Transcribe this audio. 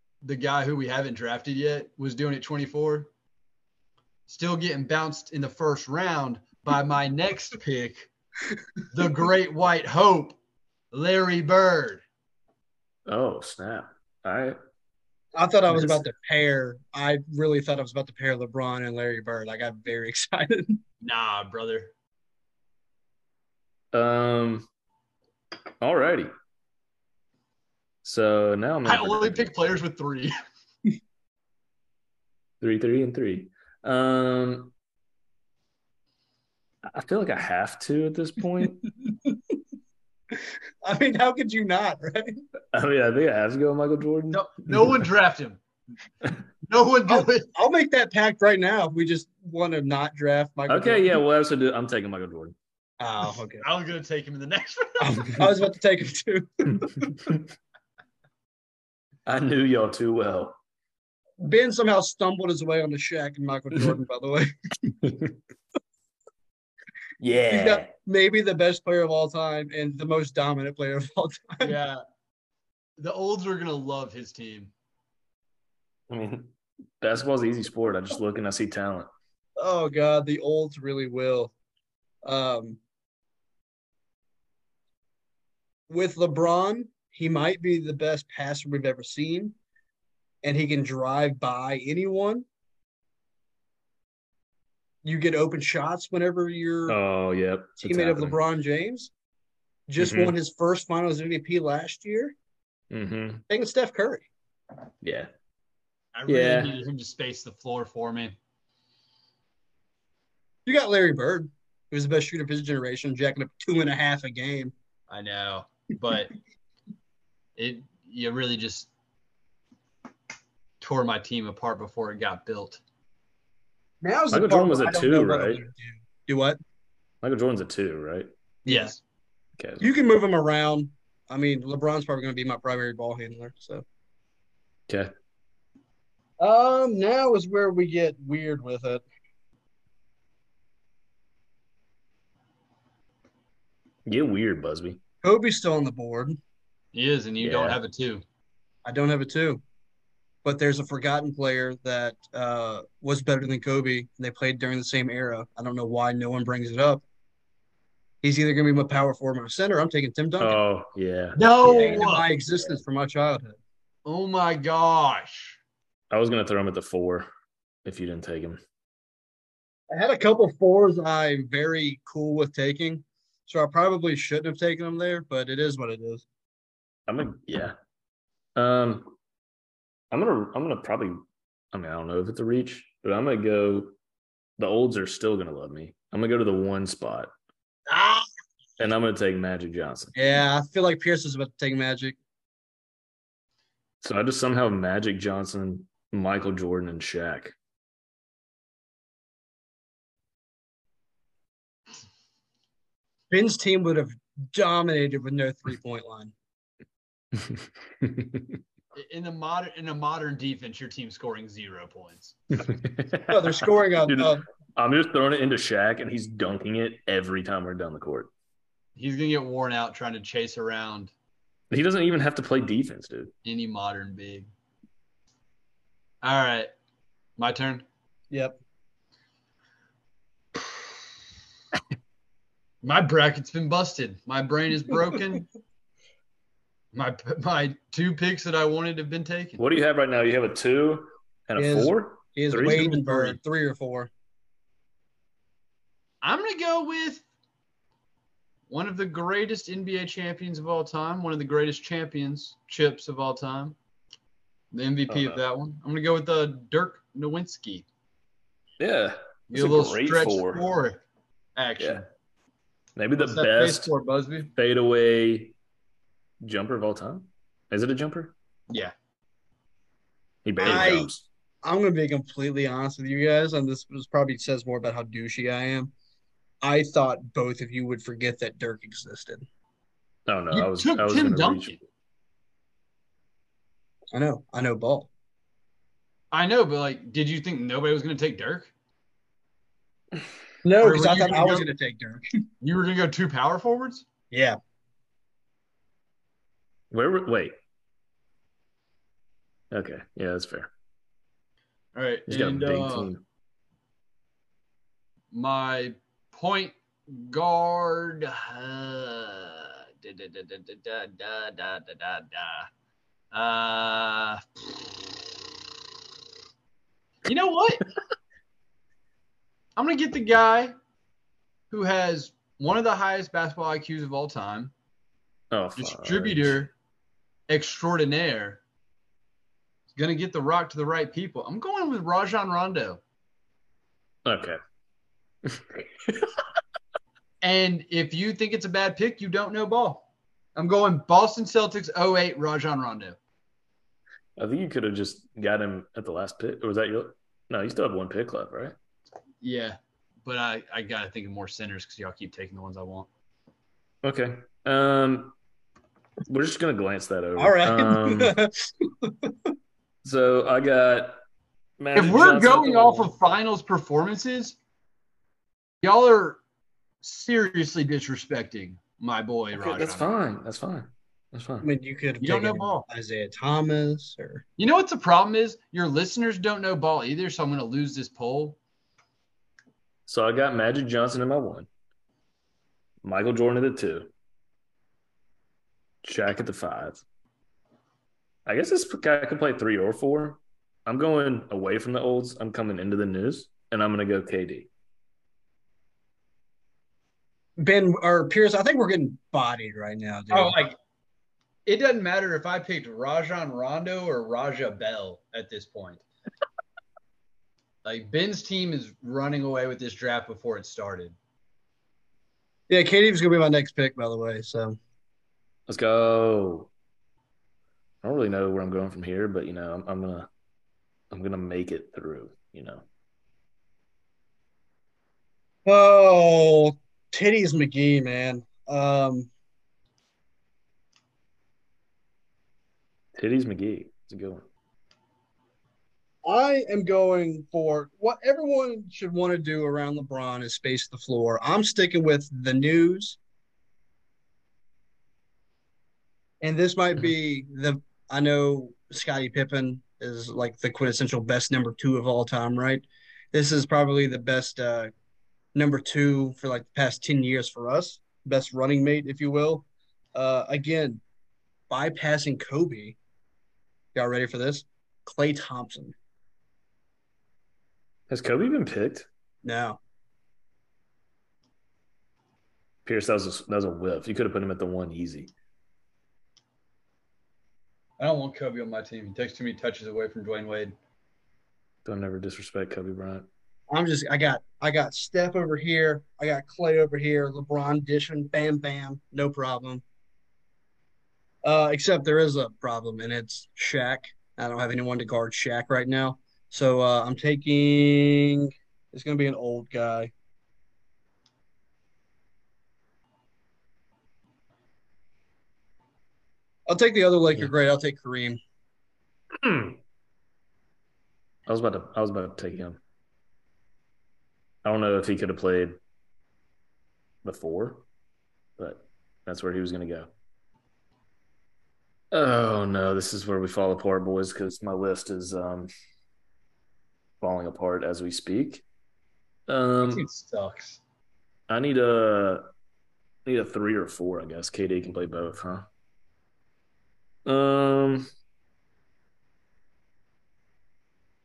The guy who we haven't drafted yet was doing it 24. Still getting bounced in the first round by my next pick, the great white hope, Larry Bird. Oh snap! All right, I thought I was about to pair. I really thought I was about to pair LeBron and Larry Bird. I got very excited. Nah, brother. um, all righty. So now I'm I gonna only predict pick players with three. three, three, and three. Um, I feel like I have to at this point. I mean, how could you not, right? I mean, I think I have to go with Michael Jordan. No, no one draft him. No one do it. I'll make that pact right now if we just want to not draft Michael. Okay, yeah, we'll also do. I'm taking Michael Jordan. Oh, okay. I was going to take him in the next round. I was about to take him too. I knew y'all too well. Ben somehow stumbled his way on the Shaq and Michael Mm-hmm. Jordan, by the way. Yeah. Maybe the best player of all time and the most dominant player of all time. Yeah. The olds are going to love his team. I mean, basketball's an easy sport. I just look and I see talent. Oh God, the olds really will. Um, with LeBron, he might be the best passer we've ever seen, and he can drive by anyone. You get open shots whenever you're Oh, yep. It's teammate of happening. LeBron James. Just Mhm. won his first Finals MVP last year. Mm-hmm. Taking Steph Curry. Yeah. I really Yeah. needed him to space the floor for me. You got Larry Bird, who was the best shooter of his generation, jacking up two and a half a game. I know, but it you really just tore my team apart before it got built. Now's the Michael part Jordan was where a I don't two, know what I'm right? gonna do. Do what? Michael Jordan's a two, right? Yes. Okay. You can move him around. I mean, LeBron's probably going to be my primary ball handler. So, Okay. um, now is where we get weird with it. Get weird, Busby. Kobe's still on the board. He is, and you don't Yeah. have a two. I don't have a two, but there's a forgotten player that uh, was better than Kobe. And they played during the same era. I don't know why no one brings it up. He's either going to be my power forward or my center. I'm taking Tim Duncan. Oh, yeah. No. Taking my existence from my childhood. Oh my gosh. I was going to throw him at the four if you didn't take him. I had a couple fours I'm very cool with taking, so I probably shouldn't have taken them there, but it is what it is. I'm a, yeah. Um, I'm gonna I'm gonna probably I mean I don't know if it's a reach, but I'm gonna go. The olds are still gonna love me. I'm gonna go to the one spot, Ah, and I'm gonna take Magic Johnson. yeah, I feel like Pierce is about to take Magic. So I just somehow Magic Johnson, Michael Jordan, and Shaq. Ben's team would have dominated with no three point line. In the modern in a modern defense, your team scoring zero points. No, they're scoring a, Dude, a I'm just throwing it into Shaq, and he's dunking it every time we're down the court. He's gonna get worn out trying to chase around He doesn't even have to play defense, dude. any modern big. All right, my turn. yep. My bracket's been busted. My brain is broken. my my two picks that I wanted have been taken. What do you have right now? You have a two and a Yes. four. He is Three's waiting gonna for be a three or four. I'm gonna go with one of the greatest NBA champions of all time, one of the greatest champions chips of all time, the MVP Uh-huh. of that one. I'm gonna go with uh, Dirk Nowitzki. Yeah, Get That's a great four. four action. Yeah. maybe the What's that face best for, Busby. fadeaway jumper of all time. Is it a jumper? Yeah, He barely I- jumps. I'm gonna be completely honest with you guys, and this was probably says more about how douchey I am. I thought both of you would forget that Dirk existed. I don't know. you I was, took I was Tim gonna Duncan. reach. I know, I know ball. I know, but like, did you think nobody was gonna take Dirk? No, Where because were I you thought gonna I was go? gonna take Dirk. You were gonna go two power forwards? Yeah. Where? were- Wait. Okay. Yeah, that's fair. All right, He's got and, a big uh, team. my point guard. Uh, da, da, da, da, da, da, da, da, da, da, da. Uh, you know what? I'm going to get the guy who has one of the highest basketball IQs of all time, Oh, fudge. distributor extraordinaire. He's going to get the rock to the right people. I'm going with Rajon Rondo. Okay. And if you think it's a bad pick, you don't know ball. I'm going Boston Celtics 08 Rajon Rondo. I think you could have just got him at the last pick. Or was that your? No, you still have one pick left, right? Yeah. But I, I got to think of more centers because y'all keep taking the ones I want. Okay. Um, we're just gonna glance that over. All right. Um, so I got. Magic If we're Johnson at going the off one. of finals performances, y'all are seriously disrespecting my boy Okay, Rajon. that's fine. That's fine. That's I fine. mean, you could have You don't taken know ball. Isaiah Thomas or You know what the problem is? Your listeners don't know ball either, so I'm going to lose this poll. So I got Magic Johnson in my one, Michael Jordan at the two, Shaq at the five. I guess this guy could play three or four. I'm going away from the olds. I'm coming into the news, and I'm going to go KD. Ben or Pierce. I think we're getting bodied right now, dude. Oh, like it doesn't matter if I picked Rajon Rondo or Raja Bell at this point. like Ben's team is running away with this draft before it started. yeah, Katie was gonna be my next pick, by the way. So Let's go. I don't really know where I'm going from here, but you know, I'm, I'm gonna, I'm gonna make it through. You know, Oh titties McGee, man. Um Titties McGee. It's a good one. I am going for what everyone should want to do around LeBron is space the floor. I'm sticking with the news. And this might be the I know Scottie Pippen is like the quintessential best number two of all time, right? This is probably the best uh, number two for like the past 10 years for us, best running mate, if you will. Uh, again, bypassing Kobe. Y'all ready for this? Clay Thompson. Has Kobe been picked? No. Pierce, that was a, that was a whiff. You could have put him at the one easy. I don't want Kobe on my team. He takes too many touches away from Dwayne Wade. Don't ever disrespect Kobe Bryant. I'm just I got I got Steph over here, I got Clay over here, LeBron dishing, bam bam, no problem. Uh, except there is a problem, and it's Shaq. I don't have anyone to guard Shaq right now, so uh, I'm taking. It's gonna be an old guy. I'll take the other Laker Yeah. great. I'll take Kareem. I was about to. I was about to take him. I don't know if he could have played before, but that's where he was going to go. Oh no, this is where we fall apart, boys. Because my list is um, falling apart as we speak. Um, It sucks. I need a I need a three or four, I guess. KD can play both, huh? Um,